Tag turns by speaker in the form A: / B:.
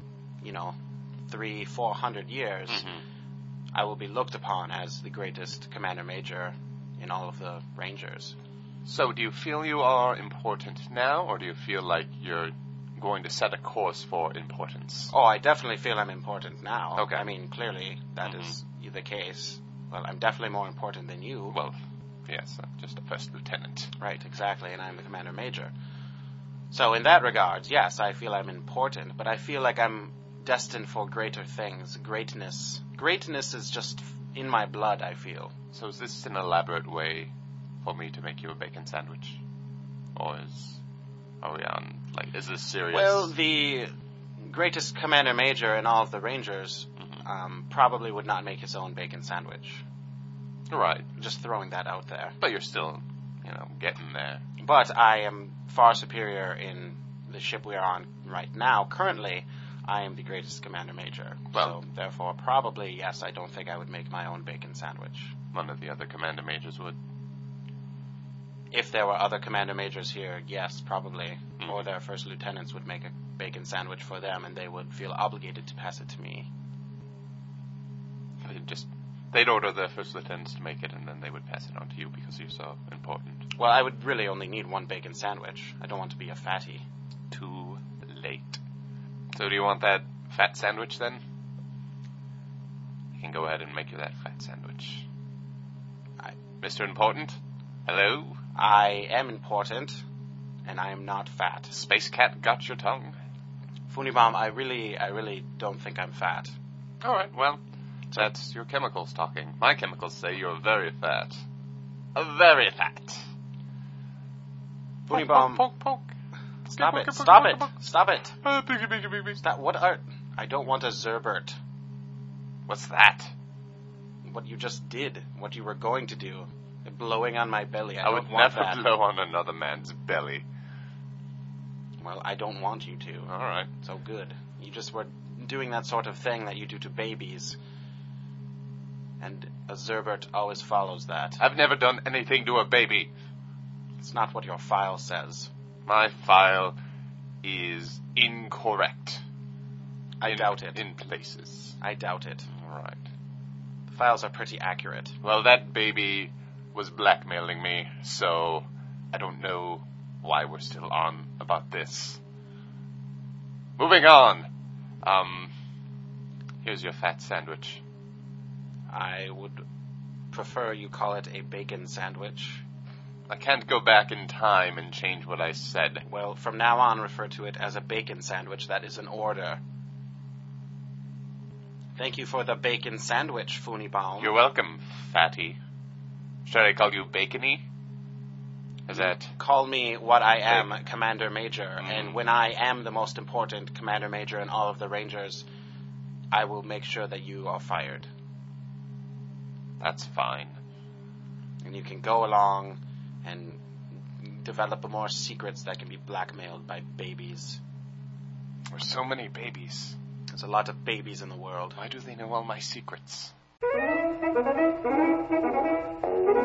A: you know, three, four hundred years,
B: Mm-hmm.
A: I will be looked upon as the greatest commander major in all of the Rangers.
B: So, do you feel you are important now, or do you feel like you're going to set a course for importance?
A: Oh, I definitely feel I'm important now.
B: Okay.
A: I mean, clearly that is the case. Well, I'm definitely more important than you.
B: Well, yes, I'm just a first lieutenant.
A: Right, exactly, and I'm the commander major. So in that regard, yes, I feel I'm important, but I feel like I'm destined for greater things, greatness. Greatness is just f- in my blood, I feel.
B: So is this an elaborate way for me to make you a bacon sandwich? Or is are we on like is this serious?
A: Well, the greatest commander major in all of the Rangers um, probably would not make his own bacon sandwich.
B: right.
A: Just throwing that out there.
B: But you're still, you know, getting there.
A: But I am far superior in the ship we are on right now. Currently, I am the greatest commander major.
B: Well-
A: so, therefore, probably, yes, I don't think I would make my own bacon sandwich.
B: None of the other commander majors would.
A: If there were other commander majors here, yes, probably.
B: Mm.
A: Or their first lieutenants would make a bacon sandwich for them and they would feel obligated to pass it to me.
B: They'd just they'd order their first lieutenants to make it and then they would pass it on to you because you're so important.
A: Well, I would really only need one bacon sandwich. I don't want to be a fatty.
B: Too late. So do you want that fat sandwich then? I can go ahead and make you that fat sandwich. Mr. Important? Hello?
A: I am important, and I am not fat.
B: Space Cat got your tongue?
A: Funibom, I really, I really don't think I'm fat.
B: Alright, well, that's your chemicals talking. My chemicals say you're very fat. Uh, Very fat.
A: Funny bomb.
B: Poke, poke, poke.
A: Stop
B: Poke,
A: it!
B: poke,
A: Stop
B: poke,
A: it!
B: poke.
A: Stop it!
B: Uh, piggy, piggy, piggy.
A: Stop! What are? I don't want a Zerbert.
B: What's that?
A: What you just did, what you were going to do, blowing on my belly. I,
B: I
A: don't
B: would
A: want
B: never
A: that.
B: blow on another man's belly.
A: Well, I don't want you to.
B: Alright.
A: So good. You just were doing that sort of thing that you do to babies. And a Zerbert always follows that.
B: I've never done anything to a baby.
A: It's not what your file says.
B: My file is incorrect.
A: I
B: in,
A: doubt it.
B: In places.
A: I doubt it.
B: Alright.
A: The files are pretty accurate.
B: Well, that baby was blackmailing me, so I don't know why we're still on about this. Moving on. Um, here's your fat sandwich.
A: I would prefer you call it a bacon sandwich.
B: I can't go back in time and change what I said.
A: Well, from now on, refer to it as a bacon sandwich. That is an order. Thank you for the bacon sandwich, Funibaum.
B: You're welcome, fatty. Should I call you bacony? Is that
A: Call me what I am, Commander Major, and
B: Mm.
A: when I am the most important Commander Major in all of the Rangers, I will make sure that you are fired.
B: that's fine.
A: And you can go along and develop more secrets that can be blackmailed by babies.
B: We're so many babies.
A: There's a lot of babies in the world.
B: Why do they know all my secrets?
C: If